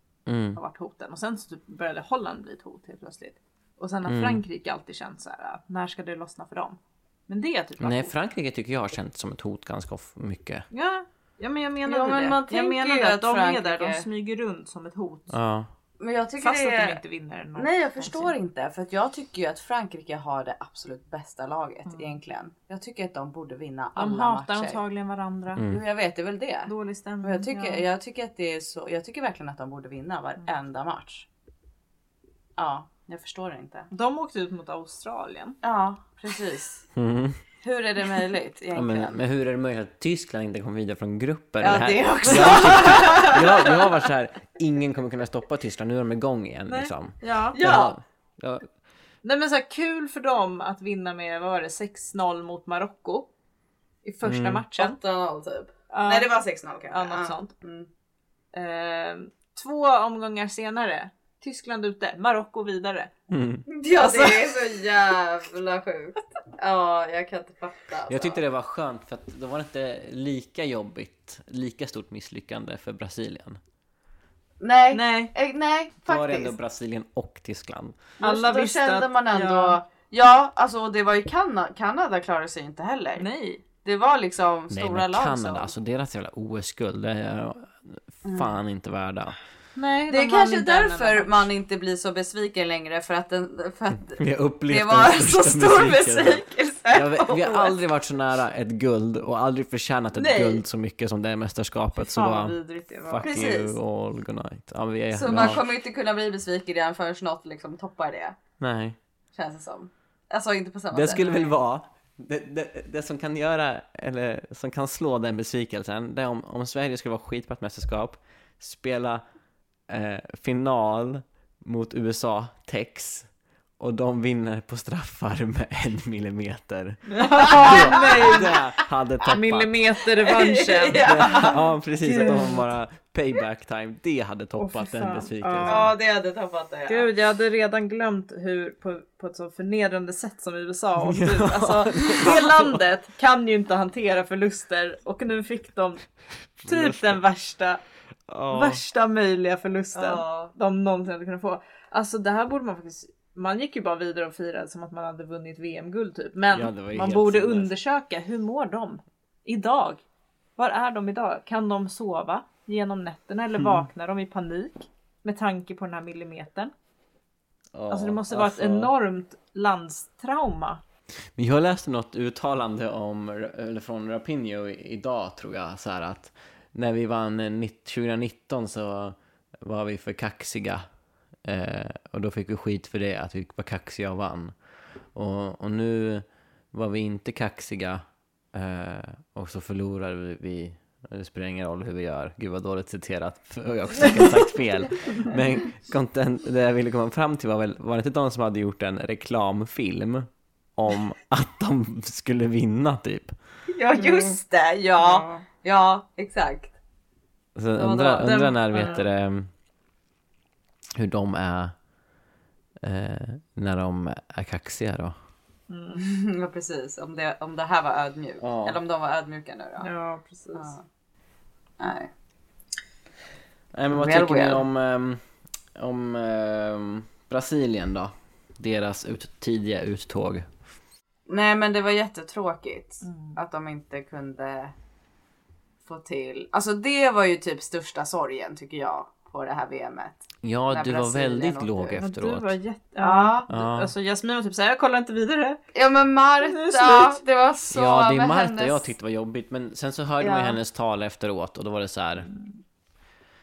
Mm. har varit hoten. Och sen så typ började Holland bli ett hot helt plötsligt. Och sen har Mm. Frankrike alltid känt så här, när ska det lossna för dem? Men det är typ Nej, hot. Frankrike tycker jag har känts som ett hot ganska of- mycket. Ja, ja, men jag menade Ja, men det. man jag tänker ju menade att att de är där, de Frankrike- smyger runt som ett hot. Ja. Men jag tycker Fast det att är... de inte vinner något. Nej, jag förstår någonsin. inte. För att jag tycker ju att Frankrike har det absolut bästa laget egentligen. Jag tycker att Mm. de borde vinna alla De hatar matcher. antagligen varandra. Mm. Jo, jag vet, det är väl det. Dålig stämning. Och jag, tycker, ja. jag, tycker att det är så, jag tycker verkligen att de borde vinna varenda match. Ja, jag förstår det inte. De åkte ut mot Australien. Ja, precis. Mm. Hur är det möjligt Ja, egentligen? men, men hur är det möjligt att Tyskland inte kom vidare från gruppen? Ja, här- det också. Jag, har tyckt- jag, jag har varit så här, ingen kommer kunna stoppa Tyskland, nu är de igång igen liksom. Ja. Jag har- Ja, Nej men så här, kul för dem att vinna med, vad var det, 6-0 mot Marocko. I första Mm. matchen. 8-0 typ. Ja. Nej det var 6-0 kanske. Ja, något sånt. Mm. Ehm, två omgångar senare, Tyskland ute, Marocko vidare. mm. Ja Alltså- det är så jävla sjukt. Ja jag kan inte fatta. Alltså. Jag tyckte det var skönt för att då var det inte lika jobbigt, lika stort misslyckande för Brasilien. Nej. Nej. Nej, Nej Då var det ändå faktiskt. Brasilien och Tyskland. alla då visste kände att- man ändå. Ja. Ja, alltså och det var ju Kanada. Kanada klarade sig inte heller. nej. Det var liksom Nej stora men lag Kanada, som- alltså deras jävla OS-guld, det är Mm. fan inte värda. nej Det de är kanske vann inte en enda därför match. man inte blir så besviken längre för att, den, för att Vi har upplevt det den var så största stor besvikelsen. Ja, besvikelse. vi, vi har aldrig varit så nära ett guld och aldrig förtjänat ett Nej. guld så mycket som det här mästerskapet. Så Fan vad bara, vidrigt det var. fuck Precis. you all, good night. Ja, men vi är, Så vi man har- kommer inte kunna bli besviken igen förrän något liksom toppar det. Nej. Känns det som. Alltså inte på samma Det sätt. skulle väl vara, det, det, det som kan göra, eller som kan slå den besvikelsen, det är om, om Sverige skulle vara skit på ett mästerskap, spela eh, final mot USA, Tex, och de vinner på straffar med en millimeter. Nej! Det hade toppat. Millimeterrevanschen. ja, precis. Att de har bara payback time. Det hade toppat den fan. besvikelsen. Ja det hade toppat det. ja. Gud, jag hade redan glömt hur på, på ett så förnedrande sätt som USA och du, alltså det landet kan ju inte hantera förluster och nu fick de typ den värsta, Ja. värsta möjliga förlusten Ja. de någonsin hade kunnat få. Alltså det här borde man faktiskt, man gick ju bara vidare och firade som att man hade vunnit VM-guld typ, men Ja, det var ju man helt borde sinnes. undersöka hur mår de idag? Var är de idag? Kan de sova genom nätterna Mm. eller vaknar de i panik med tanke på den här millimetern? Ja, Alltså det måste vara ett alltså. enormt landstrauma. Men jag läste något uttalande om, eller från Rapinho i- idag tror jag, så här att när vi vann eh, nitt- 2019 så var vi för kaxiga eh, och då fick vi skit för det, att vi var kaxiga och vann. Och, och nu var vi inte kaxiga eh, och så förlorade vi- vi. Det spelar ingen roll hur vi gör. Gud vad dåligt citerat. för Jag har också säkert sagt fel. Men content, det jag ville komma fram till var väl, var det inte de som hade gjort en reklamfilm om att de skulle vinna typ? Ja just det, ja. Ja exakt. Så var undra, det. undra när vet du det, hur de är eh, när de är kaxiga då. Ja precis. Om det, om det här var ödmjukt. Ja. Eller om de var ödmjuka nu då. Ja precis. Ja. Nej. Nej, men vad Well, tycker ni well. om, ehm, om ehm, Brasilien då? Deras ut, tidiga uttåg. Nej men det var jättetråkigt Mm. att de inte kunde få till. Alltså det var ju typ största sorgen tycker jag på det här VMet. Ja, När du var Brasilien väldigt åkte låg ut. Ja, Men du efteråt. var jätte... Ja. Ja. Ja. Alltså Jasmin var typ såhär, jag kollar inte vidare. Ja men Nu är det Marta, slut. det var så ja, det är med Marta hennes- jag tyckte var jobbigt. Men sen så hörde man ju Ja. hennes tal efteråt och då var det så här.